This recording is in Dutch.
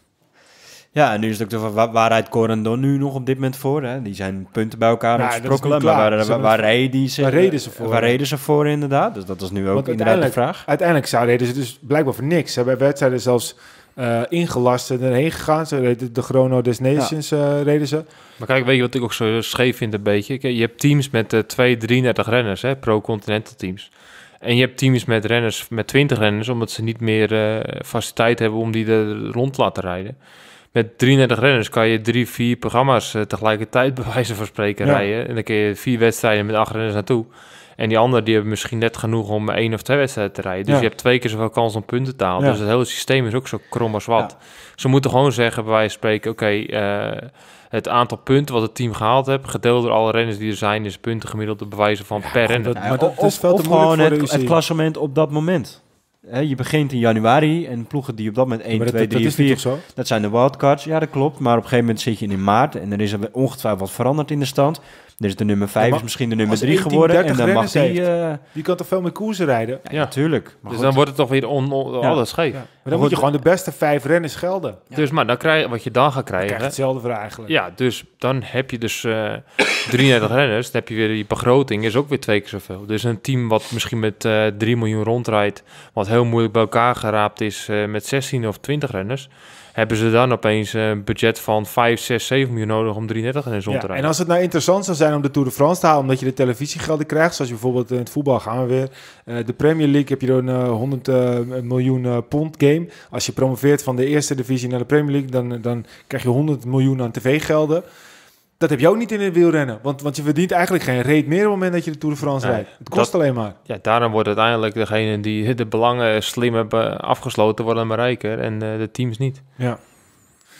Ja, en nu is het ook de wa- waar rijdt Corendon nu nog op dit moment voor? Hè? Die zijn punten bij elkaar sprokkelen. nu Maar waar, waar, waar, reden die ze, waar reden ze voor? Waar reden ze voor inderdaad? Dus dat is nu ook Want inderdaad de vraag. Uiteindelijk zou reden ze dus blijkbaar voor niks. Ze hebben wedstrijden zelfs eh, ingelast en erheen gegaan. Ze reden de Chrono des Nations eh, reden ze. Maar kijk, weet je wat ik ook zo scheef vind een beetje? Kijk, je hebt teams met eh 2, 33 renners, hè, pro-continental teams. En je hebt teams met renners, met 20 renners, omdat ze niet meer eh, faciliteit hebben om die er rond te laten rijden. Met 33 renners kan je drie, vier programma's eh, tegelijkertijd bij wijze van spreken Ja. rijden. En dan kun je vier wedstrijden met acht renners naartoe. En die anderen die hebben misschien net genoeg om één of twee wedstrijden te rijden. Dus Ja. je hebt twee keer zoveel kans om punten te halen. Ja. Dus het hele systeem is ook zo krom als wat. Ze moeten gewoon zeggen, bij wijze van spreken, oké, eh, het aantal punten wat het team gehaald heeft, gedeeld door alle renners die er zijn, is punten gemiddeld te bewijzen van per renner. dat- maar dat of is veel te of moeilijk gewoon voor het, het klassement op dat moment. Hè, je begint in januari en ploegen die op dat moment 1, Maar dat, 2, dat 3, is niet 4, toch zo? dat zijn de wildcards. Ja, dat klopt. Maar op een gegeven moment zit je in maart en er is er ongetwijfeld wat veranderd in de stand. Dus de nummer 5 maar is misschien de nummer als 3 één team geworden. En 30 dan mag die... eh, Die kan toch veel meer koersen rijden? ja, natuurlijk. Dus goed. dan wordt het toch weer on, on- Ja. alles scheef. Ja. Maar dan goed, moet je gewoon de beste vijf renners gelden. Dan Dus maar dan krijg je, wat je dan gaat krijg je krijgen... hetzelfde voor eigenlijk. Ja, dus dan heb je dus eh 33 renners. Dan heb je weer die begroting, is ook weer twee keer zoveel. Dus een team wat misschien met eh 3 miljoen rondrijdt, wat heel moeilijk bij elkaar geraapt is eh, met 16 of 20 renners, hebben ze dan opeens een budget van 5, 6, 7 miljoen nodig om 33 renners rond Ja, te en rijden. als het nou interessant zou zijn om de Tour de France te halen, omdat je de televisiegelden krijgt, zoals je bijvoorbeeld in het voetbal gaan we weer. eh, de Premier League heb je dan een 100 eh, miljoen eh, pond game. Als je promoveert van de eerste divisie naar de Premier League, dan, dan krijg je 100 miljoen aan tv-gelden. Dat heb je ook niet in het wielrennen, want, want je verdient eigenlijk geen reet meer op het moment dat je de Tour de France Nee, rijdt. Het kost dat- alleen maar. Ja, daarom wordt uiteindelijk degene die de belangen slim hebben afgesloten, worden maar rijker en eh, de teams niet. Ja.